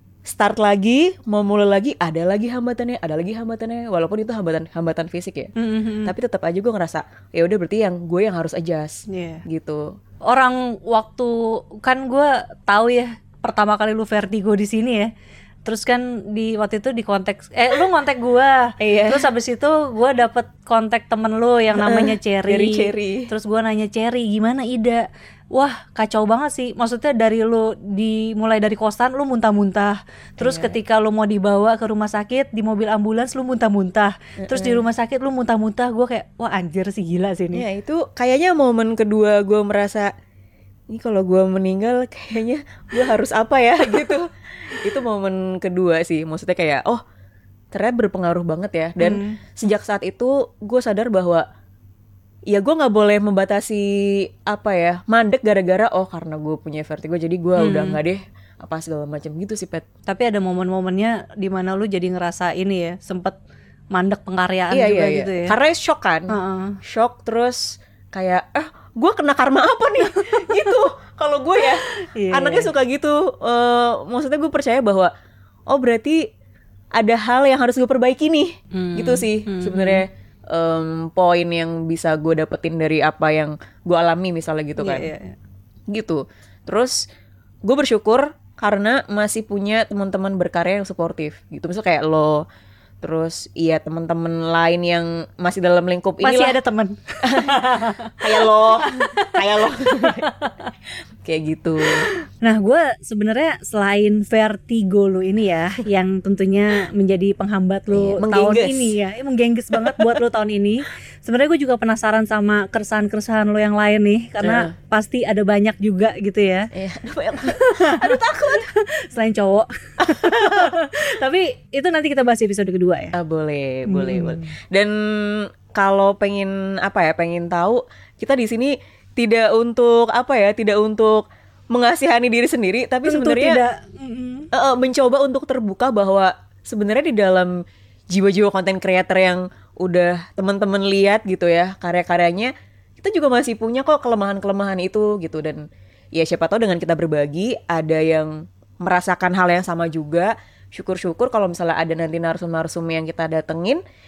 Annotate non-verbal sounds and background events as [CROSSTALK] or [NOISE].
start lagi, mau mulai lagi, ada lagi hambatannya, ada lagi hambatannya, walaupun itu hambatan hambatan fisik ya. Hmm, hmm, hmm. Tapi tetap aja gue ngerasa ya udah berarti yang gue yang harus adjust Iya. gitu. orang waktu kan gue tahu ya pertama kali lu vertigo di sini ya terus kan di waktu itu di konteks eh lu kontak gue Iya. terus habis itu gue dapet kontak temen lu yang namanya Cherry dari Cherry. terus gue nanya Cherry gimana Ida wah kacau banget sih maksudnya dari lu dimulai dari kosan lu muntah-muntah terus Iya. ketika lu mau dibawa ke rumah sakit di mobil ambulans lu muntah-muntah terus di rumah sakit lu muntah-muntah gue kayak wah anjir sih gila sih ini Ya itu kayaknya momen kedua gue merasa ini kalau gue meninggal [LAUGHS] kayaknya gue harus apa ya gitu. itu momen kedua sih, maksudnya kayak oh ternyata berpengaruh banget ya dan sejak saat itu gue sadar bahwa ya gue nggak boleh membatasi apa ya mandek gara-gara oh karena gue punya vertigo jadi gue udah nggak deh apa segala macam gitu sih pet Tapi ada momen-momennya di mana lu jadi ngerasa ini ya, sempet mandek pengkaryaan iya juga iya iya gitu ya. karena shock kan Heeh. shock terus kayak eh gue kena karma apa nih [LAUGHS] gitu kalau gue ya Iya, anaknya suka gitu Eh, maksudnya gue percaya bahwa oh berarti ada hal yang harus gue perbaiki nih Hmm, gitu sih sebenarnya em, poin yang bisa gue dapetin dari apa yang gue alami misalnya gitu Iya, kan iya, iya. gitu terus gue bersyukur karena masih punya teman-teman berkarya yang suportif gitu misal kayak lo terus iya teman-teman lain yang masih dalam lingkup Masih inilah ada [LAUGHS] temen. kayak lo kayak lo [LAUGHS] kayak gitu Nah, gue sebenarnya selain vertigo lu ini ya, yang tentunya menjadi penghambat lu Iya, tahun menggengges. ini ya, eh, menggengges banget buat lu tahun ini. Sebenarnya gue juga penasaran sama keresahan-keresahan lu yang lain nih, karena pasti ada banyak juga gitu ya. [LAUGHS] Iya. selain cowok. [LAUGHS] Tapi itu nanti kita bahas di episode kedua ya. Ah, boleh boleh Hmm. boleh dan kalau pengen apa ya pengen tahu kita di sini tidak untuk apa ya tidak untuk mengasihani diri sendiri tapi Tentu sebenarnya tidak. Mm-mm. Eh, eh, mencoba untuk terbuka bahwa sebenarnya di dalam jiwa-jiwa konten creator yang udah teman-teman lihat gitu ya karya-karyanya kita juga masih punya kok kelemahan-kelemahan itu gitu dan ya siapa tahu dengan kita berbagi ada yang merasakan hal yang sama juga syukur-syukur kalau misalnya ada nanti narsum-narsum yang kita datengin